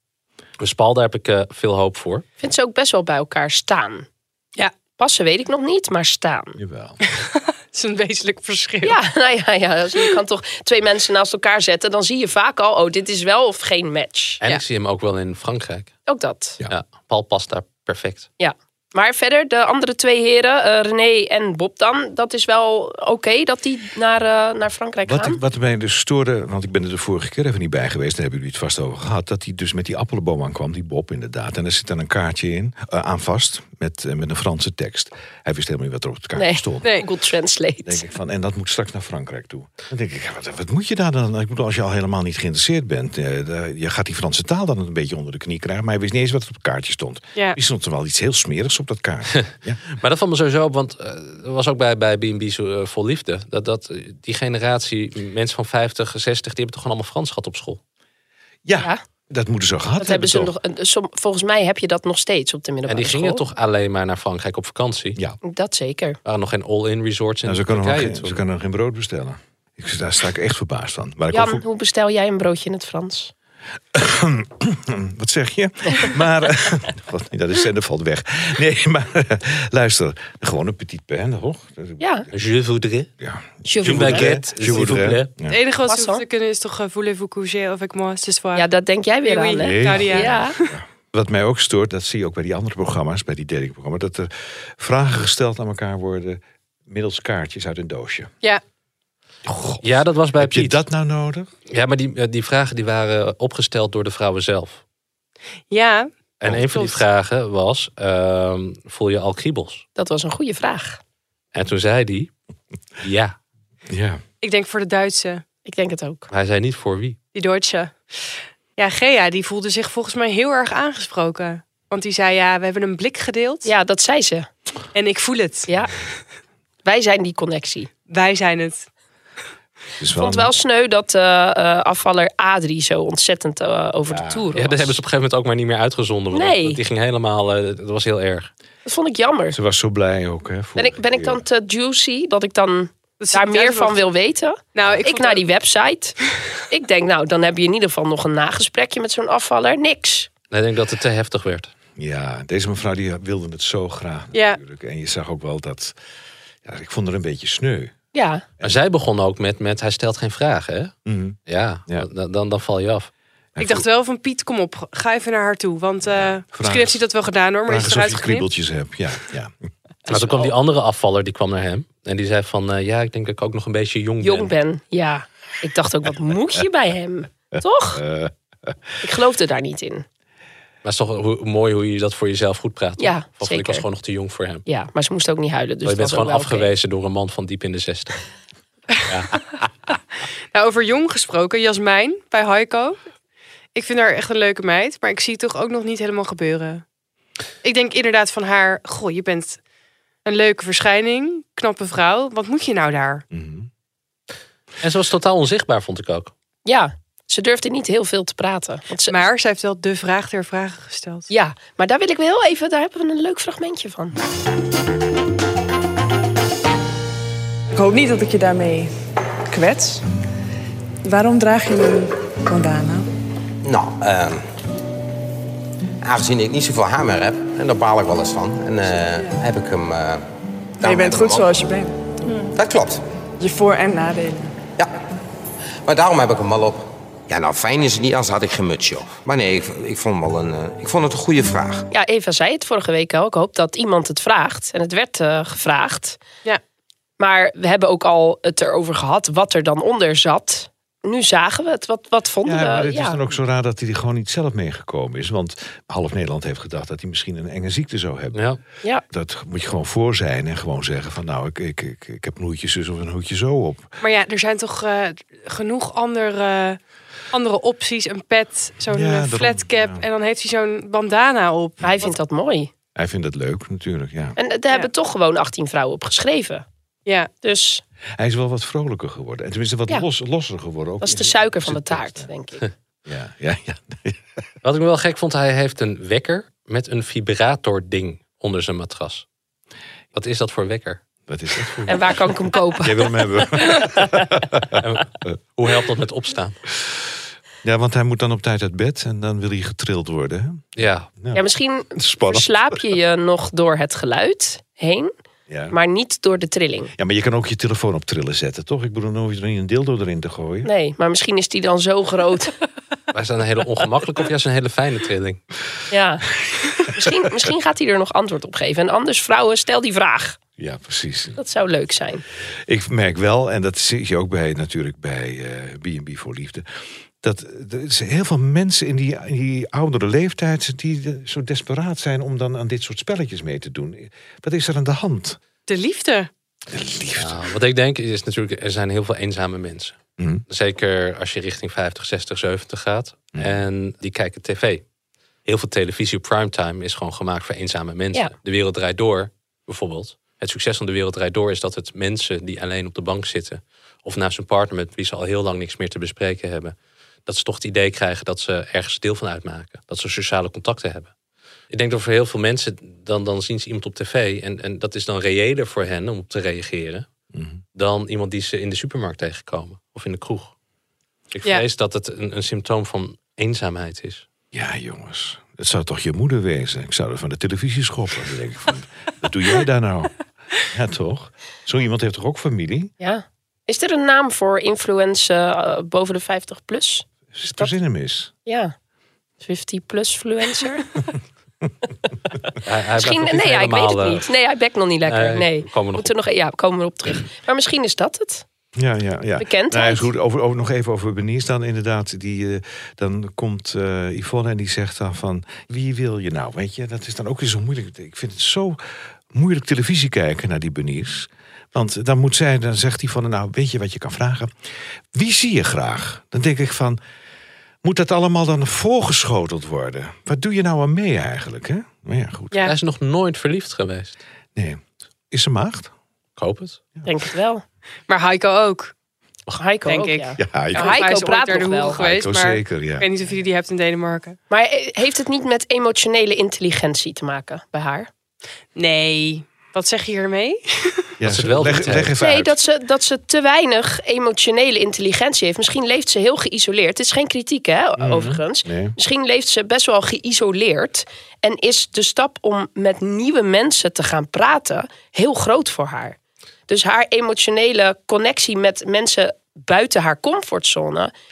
Dus Paul, daar heb ik eh, veel hoop voor. Ik vind ze ook best wel bij elkaar staan. Ja. Passen weet ik nog niet, maar staan. Jawel. Dat is een wezenlijk verschil. Ja, nou ja, ja. Dus je kan toch twee mensen naast elkaar zetten. Dan zie je vaak al, oh, dit is wel of geen match. En Ja. ik zie hem ook wel in Frankrijk. Ook dat. Ja. Ja. Paul past daar perfect. Maar verder, de andere twee heren, eh, René en Bob dan. Dat is wel oké dat die naar, eh, naar Frankrijk Wat, gaan. ik- wat mij dus stoorde, want ik ben er de vorige keer even niet bij geweest, daar hebben jullie het vast over gehad, dat hij dus met die appelenboom aankwam, die Bob inderdaad. En er zit dan een kaartje in, eh, aan vast, met, eh, met een Franse tekst. Hij wist helemaal niet wat er op het kaartje Nee. stond. Nee. Google Translate. Denk ik van, en dat moet straks naar Frankrijk toe. Dan denk ik, ja, wat, wat moet je daar dan? Ik bedoel, als je al helemaal niet geïnteresseerd bent, eh, daar- je gaat die Franse taal dan een beetje onder de knie krijgen. Maar hij wist niet eens wat er op het kaartje stond. Ja. Er stond er wel iets heel smerigs op dat kaartje. ja. Maar dat valt me sowieso op, want eh, dat was ook bij, bij B&B zo, eh, vol liefde. Dat, dat eh, die generatie, mensen van 50, 60, die hebben toch gewoon allemaal Frans gehad op school. Ja, Ja. dat moeten ze gehad Dat hebben ze toch? nog, eh, som- volgens mij heb je dat nog steeds op de en middelbare die gingen school. toch alleen maar naar Frankrijk op vakantie. Ja. Dat zeker. Er waren nog geen all-in resorts in Nou, ze, kunnen nog Turkije geen, toen. ze kunnen nog geen brood bestellen. Ik, daar sta ik echt verbaasd van. Maar ik Jan, hoop ook- hoe bestel jij een broodje in het Frans? wat zeg je? Maar, eh, God, nee, dat is zender valt weg. Nee, maar eh, luister, gewoon een petit pain, toch? Ja. Je voudrais. ja. Je Een voudrais. baguette, Je s'il vous voudrais. plaît. Ja. Het enige wat Pas, ze hoor. hoeven te kunnen is toch eh, voulez-vous coucher of ik moi ce soir. Ja, dat denk jij weer Oui, aan, oui, hè? Nee. Claudia. Ja. Wat mij ook stoort, dat zie je ook bij die andere programma's, bij die datingprogramma's, dat er vragen gesteld aan elkaar worden middels kaartjes uit een doosje. Ja. Ja, dat was bij Heb je Piet. dat nou nodig? Ja, maar die, eh, die vragen die waren opgesteld door de vrouwen zelf. Ja. En Oh, een van die klopt. vragen was, ehm, voel je al kriebels? Dat was een goede vraag. En toen zei hij, ja. Ja. Ik denk voor de Duitse. Ik denk het ook. Maar hij zei niet voor wie. Die Duitse. Ja, Gea, die voelde zich volgens mij heel erg aangesproken. Want die zei, ja, we hebben een blik gedeeld. Ja, dat zei ze. En ik voel het. Ja. Wij zijn die connectie. Wij zijn het. Dus Ik vond het wel sneu dat eh, eh, afvaller Adrie zo ontzettend eh, over de toer was. Ja, dat hebben ze op een gegeven moment ook maar niet meer uitgezonden. want Nee. dat- Die ging helemaal, eh, dat was heel erg. Dat vond ik jammer. Ze was zo blij ook. Hè, Ben ik, ben ik dan te juicy dat ik dan Dat ze daar het meer juist van nog- wil weten? Nou, ik, Ik vond naar ook- die website. ik denk, nou, dan heb je in ieder geval nog een nagesprekje met zo'n afvaller. Niks. Ik denk dat het te heftig werd. Ja, deze mevrouw die wilde het zo graag Ja. natuurlijk. En je zag ook wel dat... Ja, ik vond er een beetje sneu. Ja, Maar zij begon ook met, met hij stelt geen vragen, hè? Ja, Mhm. Ja. Dan, dan, dan val je af. Hij ik dacht wel van Piet, kom op, ga even naar haar toe. Want eh, misschien heeft hij dat wel gedaan hoor, maar Vraag is eens het of eruit je geknipt. kriebeltjes hebt. Ja, ja. Maar toen kwam die andere afvaller, die kwam naar hem. En die zei van, eh, ja, ik denk dat ik ook nog een beetje jong, jong ben. Ja. Ik dacht ook, wat moet je bij hem? Toch? Ik geloofde daar niet in. Maar het is toch hoe- mooi hoe je dat voor jezelf goed praat. Ja, toch? Van, zeker. Ik was gewoon nog te jong voor hem. Ja, maar ze moest ook niet huilen. Dus Oh, je dat bent was ook gewoon wel oké. afgewezen door een man van diep in de zestig. Nou, over jong gesproken, Jasmijn bij Heiko. Ik vind haar echt een leuke meid, maar ik zie het toch ook nog niet helemaal gebeuren. Ik denk inderdaad van haar, goh, je bent een leuke verschijning, knappe vrouw. Wat moet je nou daar? Mhm. En ze was totaal onzichtbaar, vond ik ook. Ja, ze durfde niet heel veel te praten. Want ze, Maar zij heeft wel de vraag der vragen gesteld. Ja, maar daar wil ik wel heel even, daar hebben we een leuk fragmentje van. Ik hoop niet dat ik je daarmee kwets. Waarom draag je een bandana? Nou, ehm, aangezien ik niet zoveel hamer heb, en daar baal ik wel eens van, en, eh, heb ik hem. eh, je daarom heb bent ik goed hem zoals je bent. op. Dat klopt, Je voor- en nadelen. ja. Maar daarom heb ik hem al op. Ja, nou, fijn is het niet, anders had ik geen muts, joh. Maar nee, ik, ik, vond, hem wel een, eh, ik vond het een goede vraag. Ja, Eva zei het vorige week al. Ik hoop dat iemand het vraagt. En het werd eh, gevraagd. Ja. Maar we hebben ook al het erover gehad wat er dan onder zat. Nu zagen we het. Wat, wat vonden Ja, maar we? het is dan ook zo raar dat hij er gewoon niet zelf meegekomen is. Want half Nederland heeft gedacht dat hij misschien een enge ziekte zou hebben. Ja. ja. Dat moet je gewoon voor zijn en gewoon zeggen van... nou, ik, ik, ik, ik heb een hoedje zus of een hoedje zo op. Maar ja, er zijn toch eh, genoeg andere, andere opties. Een pet, zo'n Ja, eh, daarom, flatcap. ja. En dan heeft hij zo'n bandana op. Maar hij vindt dat mooi. eh, Hij vindt dat leuk natuurlijk, ja. En daar hebben toch gewoon 18 vrouwen op geschreven. Ja, Dus Hij is wel wat vrolijker geworden. En tenminste wat Ja. los, losser geworden. Ook Dat is in de zijn- suiker van de zijn taart, teksten. denk ik. Ja, ja, ja. Wat ik me wel gek vond, hij heeft een wekker met een vibrator-ding onder zijn matras. Wat is dat voor wekker? Wat is dat voor En waar kan ik hem kopen? Jij wil hem hebben. Hoe helpt dat met opstaan? Ja, want hij moet dan op tijd uit bed en dan wil hij getrild worden. Hè? Ja, Ja, misschien Spannend. slaap je je nog door het geluid heen, Ja. maar niet door de trilling. ja, maar je kan ook je telefoon op trillen zetten, toch? Ik bedoel, dan hoef je er niet een dildo erin te gooien. Nee, maar misschien is die dan zo groot. maar is dat een hele ongemakkelijke of juist een hele fijne trilling? Ja. misschien, misschien gaat hij er nog antwoord op geven. En anders, vrouwen, stel die vraag. Ja, precies. Dat zou leuk zijn. Ik merk wel, en dat zie je ook bij, natuurlijk bij eh, B&B voor Liefde... dat eh, er zijn heel veel mensen in die, in die oudere leeftijd... die eh, zo desperaat zijn om dan aan dit soort spelletjes mee te doen. Wat is er aan de hand? De liefde. Ja, wat ik denk is natuurlijk, er zijn heel veel eenzame mensen. Mhm. Zeker als je richting 50, 60, 70 gaat. En die kijken tv. Heel veel televisie op primetime is gewoon gemaakt voor eenzame mensen. Ja. De Wereld Draait Door, bijvoorbeeld. Het succes van De Wereld Draait Door is dat het mensen die alleen op de bank zitten... of naast hun partner met wie ze al heel lang niks meer te bespreken hebben... dat ze toch het idee krijgen dat ze ergens deel van uitmaken. Dat ze sociale contacten hebben. Ik denk dat voor heel veel mensen, dan, dan zien ze iemand op tv... En, en dat is dan reëler voor hen om op te reageren dan iemand die ze in de supermarkt tegenkomen of in de kroeg. Ik Ja. vrees dat het een, een symptoom van eenzaamheid is. Ja, jongens. Het zou toch je moeder wezen? Ik zou er van de televisie schoppen. Dan denk ik van, wat doe jij daar nou? Ja, toch? Zo iemand heeft toch ook familie? Ja. Is er een naam voor influence eh, boven de 50 plus? Zit er zin in mis? Ja. 50 plus fluencer? Hij, hij Misschien, blijft nog nee, ja, ik weet helemaal, het eh, niet. Nee, hij bekt nog niet lekker. nee, Nee. we komen nog Moeten we nog, ja, komen we op terug. Maar misschien is dat het. Ja, ja, ja. Bekendheid. Nou, is goed. Over, over, nog even over Beniers dan inderdaad. Die, eh, dan komt eh, Yvonne en die zegt dan van... Wie wil je nou? Weet je, dat is dan ook weer zo moeilijk. Ik vind het zo moeilijk televisie kijken naar die Beniers. Want dan moet zij, dan zegt Yvonne... Nou, weet je wat je kan vragen? Wie zie je graag? Dan denk ik van... Moet dat allemaal dan voorgeschoteld worden? Wat doe je nou aan mee eigenlijk, hè? Maar ja, goed. Ja. Hij is nog nooit verliefd geweest. Nee. Is ze maagd? Ik hoop het. Denk het wel. Maar Heiko ook. Heiko Denk ook, ik. ja. Ja, ik Ja, Volgens mij Heiko is ooit praat naar de nog wel. hoeren geweest, Heiko maar zeker, ja. ik weet niet of jullie die hebt in Denemarken. Maar eh, heeft het niet met emotionele intelligentie te maken bij haar? Nee. Wat zeg je hiermee? ja, ze het wel leg, goed leg heeft. even Nee, uit. dat ze, dat ze te weinig emotionele intelligentie heeft. Misschien leeft ze heel geïsoleerd. Het is geen kritiek, hè, overigens. Nee. Misschien leeft ze best wel geïsoleerd. En is de stap om met nieuwe mensen te gaan praten heel groot voor haar. Dus haar emotionele connectie met mensen buiten haar comfortzone.